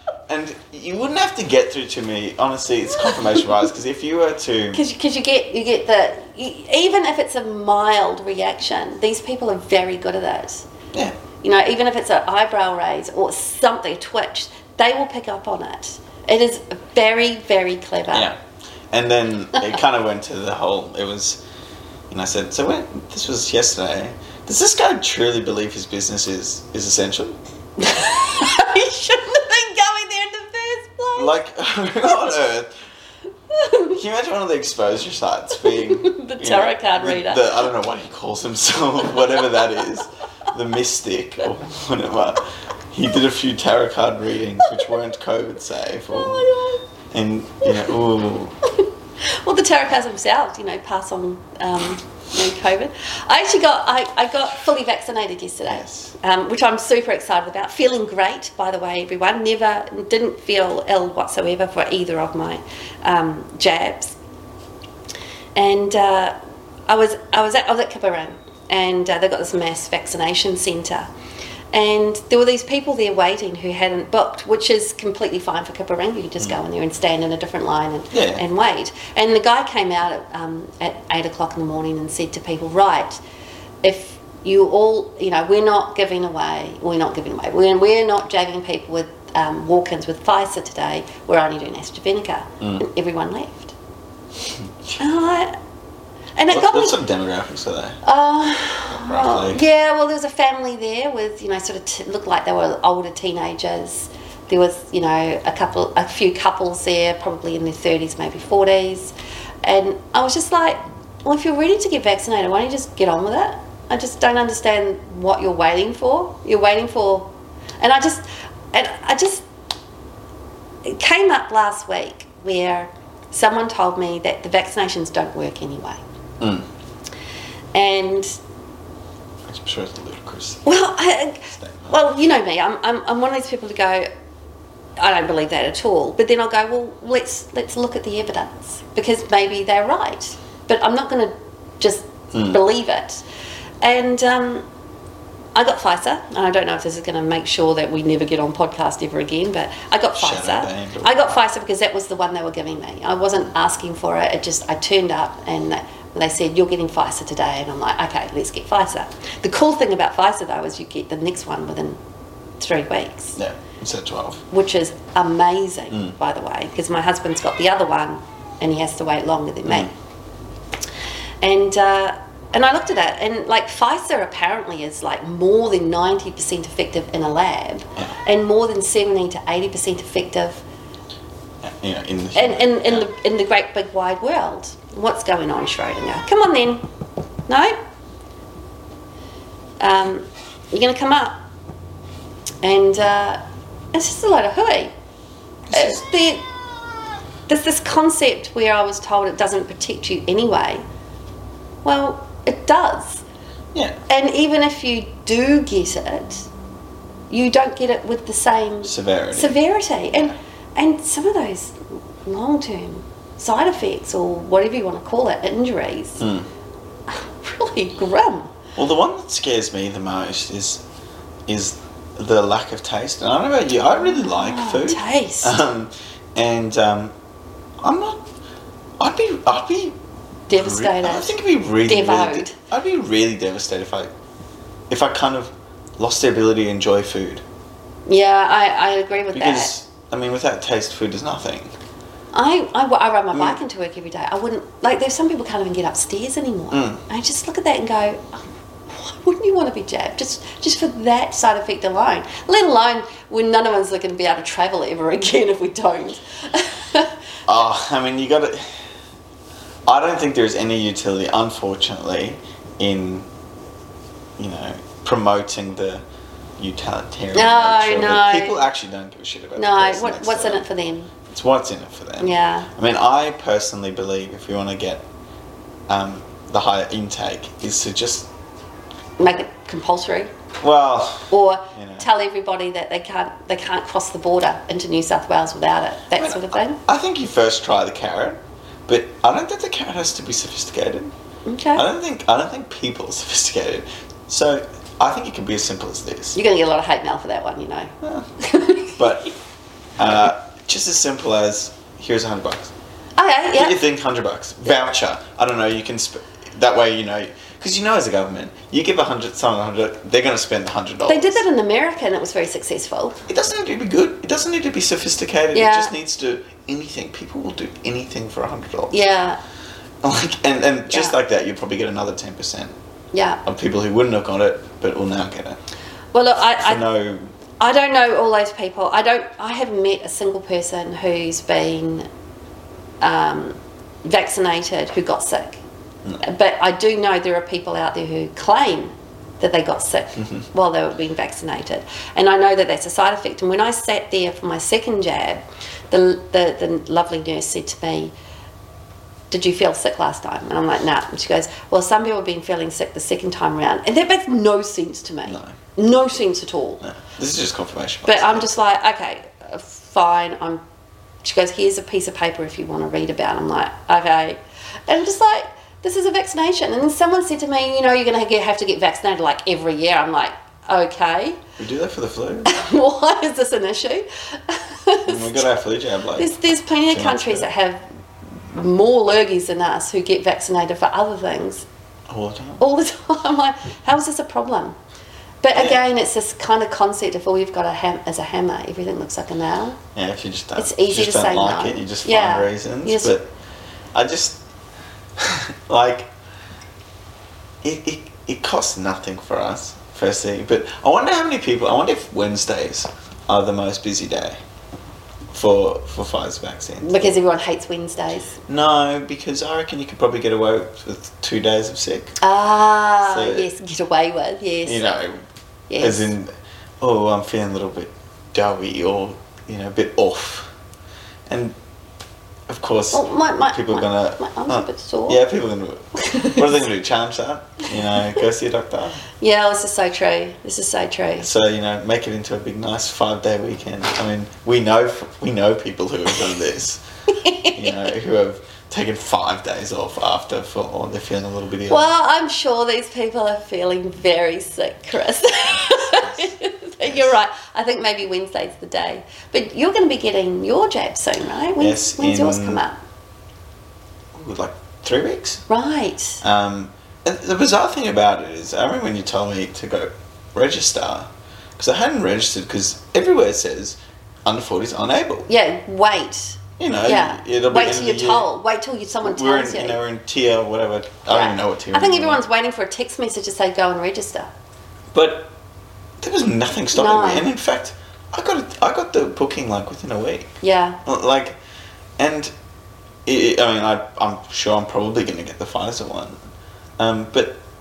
And you wouldn't have to get through to me. Honestly, it's confirmation bias because if you were to, Because you get you get the you, even if it's a mild reaction, these people are very good at it. yeah, You know, even if it's an eyebrow raise or something a twitch, they will pick up on it. It is very very clever. Yeah, and then it kind of went to the whole. It was, and I said, so when this was yesterday. Does this guy truly believe his business is is essential? you shouldn't have been going there in the first place. Oh Like, on earth? Can you imagine one of the exposure sites being The you tarot card the- reader. The, I don't know what he calls himself, whatever that is, the mystic or whatever. He did a few tarot card readings which weren't COVID safe, or, oh my god. and you know, ooh, Well, the tarot cards themselves, you know, pass on um, you know, COVID. I actually got I, I got fully vaccinated yesterday, Yes. um, which I'm super excited about. Feeling great, by the way, everyone. Never didn't feel ill whatsoever for either of my um, jabs, and uh, I was I was at I was at Kibarang, and uh, they've got this mass vaccination centre, And there were these people there waiting who hadn't booked, which is completely fine for Kaparangi. You just go in there and stand in a different line and, Yeah. and wait. And the guy came out at, um, at eight o'clock in the morning and said to people, right, if you all, you know, we're not giving away, we're not giving away, we're, we're not jagging people with um, walk ins with FISA today, we're only doing AstraZeneca. And everyone left. And, I, Uh, and it What, got what me. sort of demographics are they? Oh, Roughly. yeah. Well, there was a family there with you know sort of t- looked like they were older teenagers. There was you know a couple, a few couples there, probably in their thirties, maybe forties, and I was just like, well, if you're ready to get vaccinated, why don't you just get on with it? I just don't understand what you're waiting for. You're waiting for, and I just, and I just it came up last week where someone told me that the vaccinations don't work anyway. Mm. And I'm sure it's ludicrous. well, I, well, you know me. I'm, I'm, I'm one of these people who go, I don't believe that at all. But then I'll go, well, let's let's look at the evidence because maybe they're right. But I'm not going to just Hmm. believe it. And um, I got FISA, and I don't know if this is going to make sure that we never get on podcast ever again. But I got Shadow FISA. banned or- I got FISA because that was the one they were giving me. I wasn't asking for it. It just I turned up and they said you're getting FISA today, and I'm like, okay, let's get FISA. The cool thing about FISA though is you get the next one within three weeks, Yeah, it's at 12. which is amazing, by the way, because my husband's got the other one, and he has to wait longer than me. And uh, and I looked at it, and like FISA apparently is like more than ninety percent effective in a lab, Yeah. and more than seventy to eighty percent effective Uh, You know, in the in, in, in, the, in the great big wide world. What's going on, Schrodinger? Come on then. No? Um, you're going to come up. And uh, it's just a lot of hooey. It's the, there's this concept where I was told it doesn't protect you anyway. Well, it does. Yeah, And even if you do get it, you don't get it with the same severity. severity and and some of those long term side effects or whatever you want to call it injuries Hmm. are really grim Well, the one that scares me the most is is the lack of taste. And I don't know about you, I really like Oh, food. taste. Um, and um, I'm not. I'd be. I'd be. devastated I think it'd be really. really Devoured. de- I'd be really devastated if I, if I kind of lost the ability to enjoy food yeah I, I agree with that because I mean, without taste, food is nothing. I, I, wa- I ride my Hmm. bike into work every day I wouldn't like there's some people can't even get upstairs anymore Mm. I just look at that and go oh, why wouldn't you want to be jabbed just just for that side effect alone let alone when none of us are going to be able to travel ever again if we don't Oh, I mean, you got to. I don't think there's any utility, unfortunately, in you know promoting the utilitarian. No, nature of it. no. People actually don't give a shit about. no the person what, next what's to in them. it for them It's what's in it for them. Yeah. I mean, I personally believe if you want to get um, the higher intake, is to just make it compulsory well, or You know. tell everybody that they can't they can't cross the border into New South Wales without it that I mean, sort of thing I, I think you first try the carrot, but I don't think the carrot has to be sophisticated. okay I don't think I don't think people are sophisticated. So I think it can be as simple as this. you're going to get a lot of hate mail for that one you know But uh, just as simple as here's a hundred bucks. okay What do you Oh, yeah think? Hundred bucks voucher. I don't know. You can sp- that way you know because you know as a government you give a hundred someone a hundred they're going to spend the hundred dollars. they did that in America and it was very successful It doesn't need to be good. It doesn't need to be sophisticated. Yeah. It just needs to anything. People will do anything for a hundred dollars. yeah Like and and just Yeah. like that you'll probably get another ten percent yeah of people who wouldn't have got it but will now get it well look, I, for I no I don't know all those people. I don't. I haven't met a single person who's been um, vaccinated who got sick. Hmm. But I do know there are people out there who claim that they got sick Hmm. while they were being vaccinated, and I know that that's a side effect. And when I sat there for my second jab, the the, the lovely nurse said to me. Did you feel sick last time? And I'm like, nah. And she goes, well, some people have been feeling sick the second time round, and that makes no sense to me. No. No sense at all. No, this is just confirmation. But bias. I'm just like, okay, uh, fine. I'm. She goes, here's a piece of paper if you want to read about. it." I'm like, okay, and I'm just like, this is a vaccination. And then someone said to me, you know, you're gonna get, have to get vaccinated like every year. I'm like, Okay. We do that for the flu. Why is this an issue? And we got our flu jab like There's, there's plenty of Too much countries better. that have more lurgies than us who get vaccinated for other things all the time. all the time. Like, how is this a problem? But Yeah. again, it's this kind of concept of all you've got a ham- is a hammer, everything looks like a nail. Yeah, if you just don't, It's easy just to don't say like no. it, you just Yeah. find reasons. You just- But I just like it, it. It costs nothing for us, firstly. But I wonder how many people. I wonder if Wednesdays are the most busy day for for Pfizer vaccines. Because everyone hates Wednesdays. No, because I reckon you could probably get away with, with two days of sick. Ah, So- yes, get away with, yes. You know, yes. as in, oh, I'm feeling a little bit doughy or you know a bit off, and of course Well, my- my- people my- are gonna uh, my arm's a bit sore. Yeah, people are gonna. what are they gonna do? Challenge that? You know, go see a doctor. yeah, this is so true. This is so true. So you know, make it into a big nice five day weekend. I mean, we know we know people who have done this. you know, who have taken five days off after for or they're feeling a little bit ill. Well, I'm sure these people are feeling very sick, Chris. You're right. I think maybe Wednesday's the day. But you're going to be getting your jab soon, right? When's, Yes, when's yours in- come up? With like three weeks. Right. Um, and the bizarre thing about it is, I remember when you told me to go register, because I hadn't registered, because everywhere it says under 40s unable. Yeah, wait. You know, yeah. it'll be wait end till of you're the year. told. Wait till you, someone We're tells in, you. you know, we're in tier whatever. I don't Yeah. even know what tier. I think we're in. everyone's waiting for a text message to say go and register. But there was nothing stopping me, No. and in fact, I got a, I got the booking like within a week. Yeah. Like, and i I mean, I, I'm sure I'm probably going to get the Pfizer one, um, but